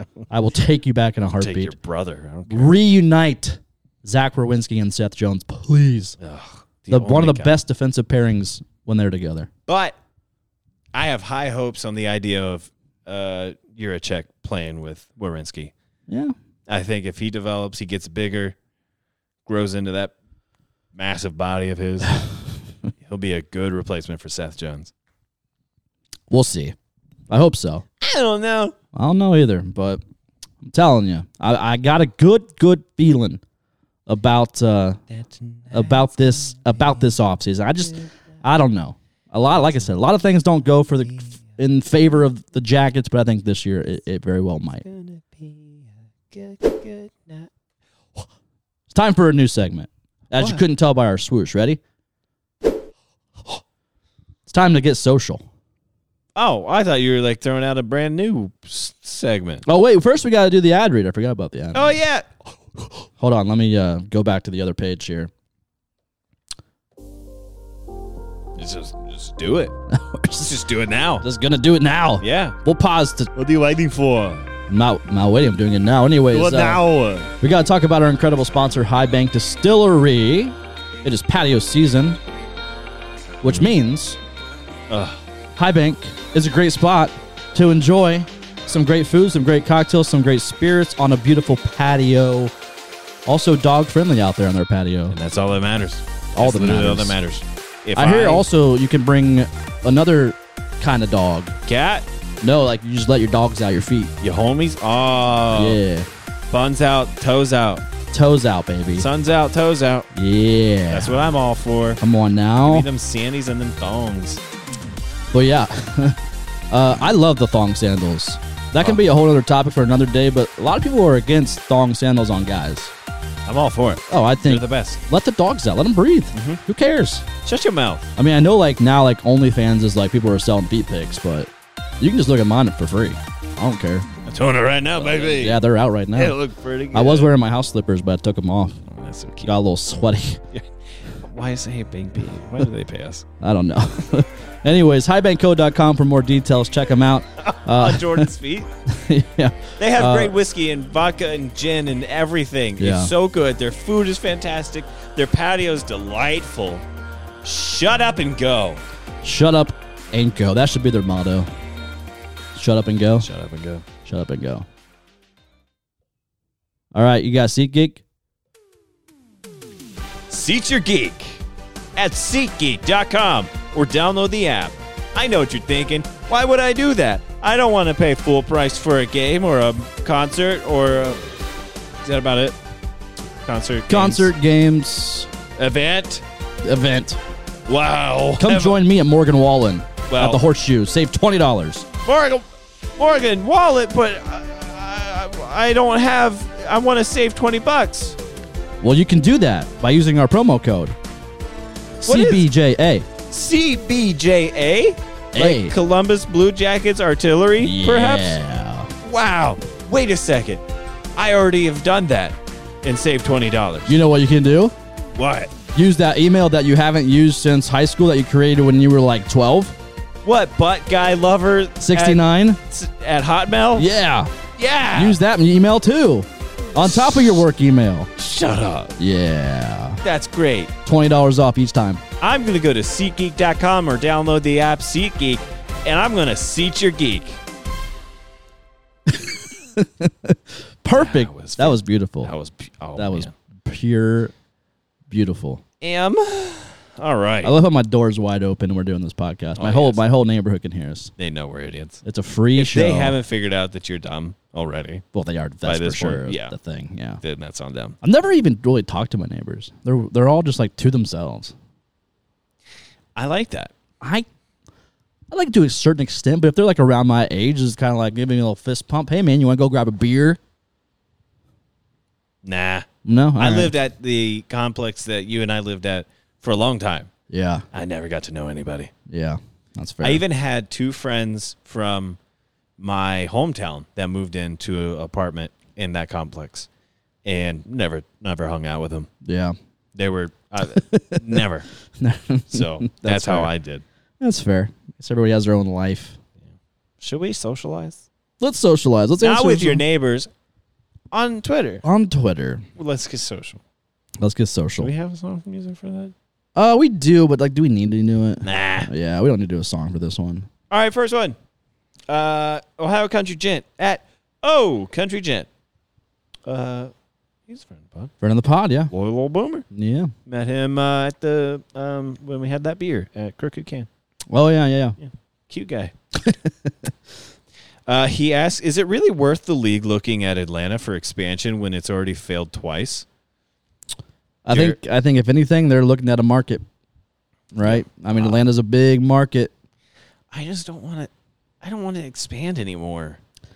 I will take you back in a Take heartbeat. your brother. I don't care. Reunite Zach Rowinski and Seth Jones, please. Ugh, the, one of only the guy. best defensive pairings when they're together. But I have high hopes on the idea of uh Juracek playing with Wierenski. Yeah. I think if he develops, he gets bigger, grows into that massive body of his. he'll be a good replacement for Seth Jones. We'll see. I hope so. I don't know. I don't know either, but I'm telling you, I, I got a good, good feeling about uh, about this about this offseason. I just, I don't know. A lot, like I said, a lot of things don't go for the in favor of the Jackets, but I think this year it, it very well might. It's time for a new segment, as you couldn't tell by our swoosh. Ready? It's time to get social. Oh, I thought you were like throwing out a brand new s- segment. Oh wait, first we got to do the ad read. I forgot about the ad. Oh yeah. Hold on, let me uh, go back to the other page here. Let's Just, just do it. Let's just do it now. Just gonna do it now. Yeah. We'll pause to. What are you waiting for? I'm not, I'm not waiting. I'm doing it now. Anyways, uh, now? we gotta talk about our incredible sponsor, High Bank Distillery. It is patio season, which means Ugh. High Bank is a great spot to enjoy some great food, some great cocktails, some great spirits on a beautiful patio Also, dog friendly out there on their patio. and that's all that matters. All That's that literally all that matters. matters. If I hear also you can bring another kind of dog. cat No, like you just let your dogs out your feet. your homies. Oh, Yeah, buns out, toes out, toes out, baby. sun's out, toes out. yeah, That's what I'm all for. come on Give me now. them sandies and them thongs. But yeah, uh, I love the thong sandals. That Oh. can be a whole other topic for another day. But a lot of people are against thong sandals on guys. I'm all for it. Oh, I They're think the best. Mm-hmm. let the dogs out. Let them breathe. Who cares? Shut your mouth. I mean, I know like now like OnlyFans is like people are selling feet pics, but you can just look at mine for free. I don't care. I'm doing it right now, baby. Yeah, they're out right now. It looked pretty good. I was wearing my house slippers, but I took them off. That's so cute. Got a little sweaty. Why is it Big B? Why do they pay us? I don't know. Anyways, highbankco.com for more details. Check them out. On Jordan's feet. yeah. They have Uh, great whiskey and vodka and gin and everything. Yeah. It's so good. Their food is fantastic. Their patio's delightful. Shut up and go. Shut up and go. That should be their motto. Shut up and go. Shut up and go. Shut up and go. All right, you got SeatGeek? Seat your geek at SeatGeek.com or download the app. I know what you're thinking. Why would I do that? I don't want to pay full price for a game or a concert or a, is that about it? Concert, games. Concert, games, event. event. Wow! Come Ev- join me and Morgan Wallen at Well- the Horseshoe. Save $20. Morgan, Morgan wallet, but I, I, I don't have. I want to save twenty bucks. Well, you can do that by using our promo code What is- CBJA. CBJA, Hey. like Columbus Blue Jackets Artillery, perhaps. Yeah. Wow! Wait a second. I already have done that and saved twenty dollars. You know what you can do? What? Use that email that you haven't used since high school that you created when you were like 12, What? Butt guy lover at- 69. at, Hotmail. Yeah. Yeah. Use that in your email too. On top of your work email. Shut up. Yeah. That's great. $20 off each time. I'm going to go to SeatGeek.com or download the app SeatGeek, and I'm going to seat your geek. Perfect. That was, was beautiful. That was pu- oh, That was pure beautiful. am. All right, I love how my door's wide open and we're doing this podcast. My Oh, whole yes. my whole neighborhood can hear us. they know we're idiots. It's a free If show. they haven't figured out that you're dumb already, well, they are. That's for this point, sure. yeah. the thing. Yeah, then that's on them. I've never even really talked to my neighbors. They're they're all just like to themselves. I like that. I I like to a certain extent, but if they're like around my age, it's kind of like giving me a little fist pump. Hey man, you want to go grab a beer? Nah, No, All I right. lived at the complex that you and I lived at for a long time. Yeah, I never got to know anybody. yeah, that's fair. I even had two friends from my hometown that moved into an apartment in that complex, and never, never hung out with them. yeah, They were uh, never. So that's, how fair. I did. that's fair. Guess everybody has their own life. Should we socialize? Let's socialize. Let's Not answer with your some- neighbors on Twitter. on Twitter. Let's get social. Let's get Do social. we have a song for music for that? Uh, we do, but like, do we need to do it? Nah. Yeah, we don't need to do a song for this one. All right, first one. Uh, Ohio Country Gent at Oh Country Gent. Uh, he's a friend of mine. Friend of the pod, yeah, Loyal old boomer. yeah. Met him uh, at the um when we had that beer at Crooked Can. Oh yeah, yeah, yeah. Cute guy. uh, he asks, "Is it really worth the league looking at Atlanta for expansion when it's already failed twice?" I You're- think I think if anything, they're looking at a market, right? I mean, Atlanta's a big market. I just don't want to. I don't want to expand anymore.